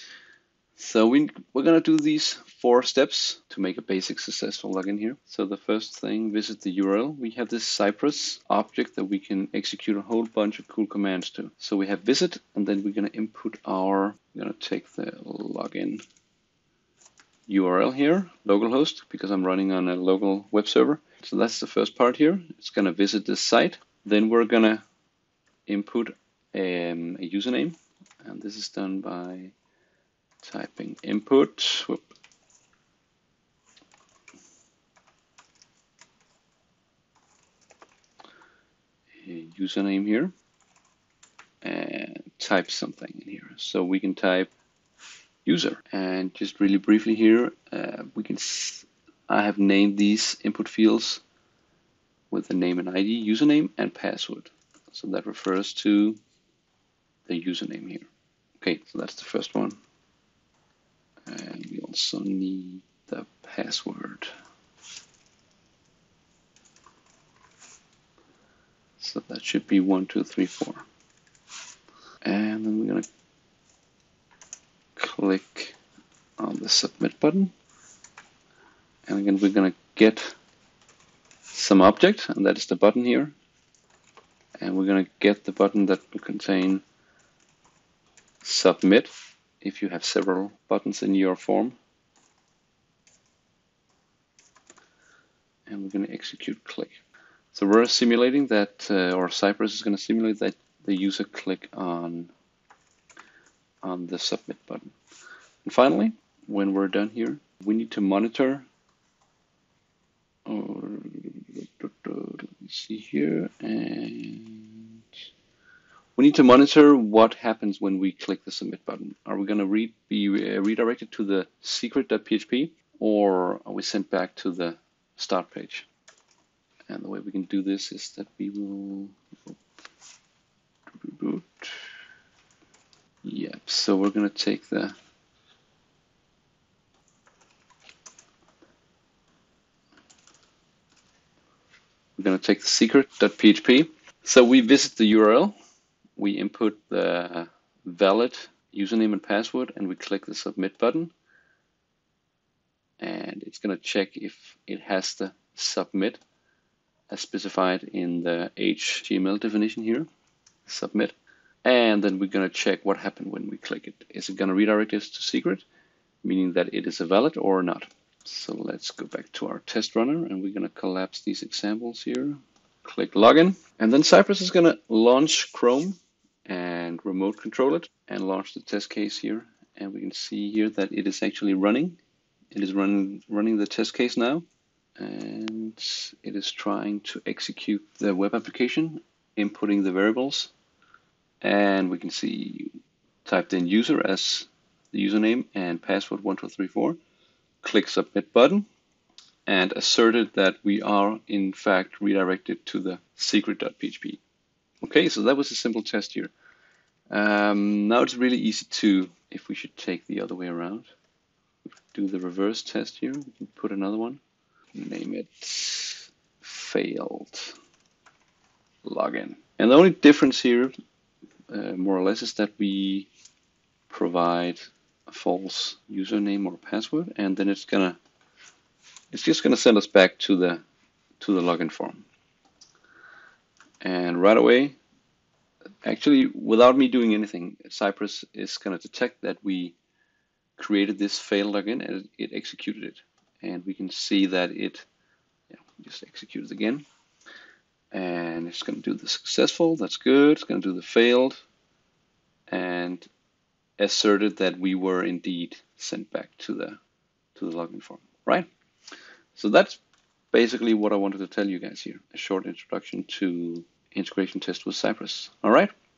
So we, we're going to do these four steps to make a basic successful login here. So the first thing, visit the URL. We have this Cypress object that we can execute a whole bunch of cool commands to. So we have visit, and then we're going to input our, we're going to take the login URL here, localhost, because I'm running on a local web server. So that's the first part here. It's going to visit this site. Then we're going to input um, a username, and this is done by typing input. Whoop. Username here and type something in here. So we can type user and just really briefly here, uh, we can, I have named these input fields with the name and ID, username and password. So that refers to the username here. Okay, so that's the first one. And we also need the password. So that should be one, two, three, four. And then we're gonna click on the submit button. And again, we're gonna get some object, and that is the button here. And we're gonna get the button that will contain submit if you have several buttons in your form. And we're going to execute click. So we're simulating that, uh, or Cypress is going to simulate that the user click on, on the submit button. And finally, when we're done here, we need to monitor, or, let me see here, and we need to monitor what happens when we click the submit button. Are we going to re be uh, redirected to the secret.php or are we sent back to the start page? And the way we can do this is that we will Yep, so we're going to take the we're going to take the secret.php. So we visit the URL we input the valid username and password and we click the submit button and it's going to check if it has the submit as specified in the HTML definition here, submit. And then we're going to check what happened when we click it. Is it going to redirect us to secret, meaning that it is a valid or not? So let's go back to our test runner and we're going to collapse these examples here. Click login. And then Cypress is going to launch Chrome and remote control it and launch the test case here. And we can see here that it is actually running. It is running, running the test case now. And it is trying to execute the web application, inputting the variables. And we can see typed in user as the username and password 1234. Click submit button and asserted that we are in fact redirected to the secret.php. Okay, so that was a simple test here. Um, now it's really easy to, if we should take the other way around, do the reverse test here. We can put another one, name it failed login. And the only difference here, uh, more or less, is that we provide a false username or password, and then it's gonna, it's just gonna send us back to the to the login form. And right away, actually, without me doing anything, Cypress is going to detect that we created this failed login and it executed it. And we can see that it yeah, just executed again. And it's going to do the successful, that's good. It's going to do the failed and asserted that we were indeed sent back to the to the login form, right? So that's basically what I wanted to tell you guys here. A short introduction to integration test with Cypress. All right?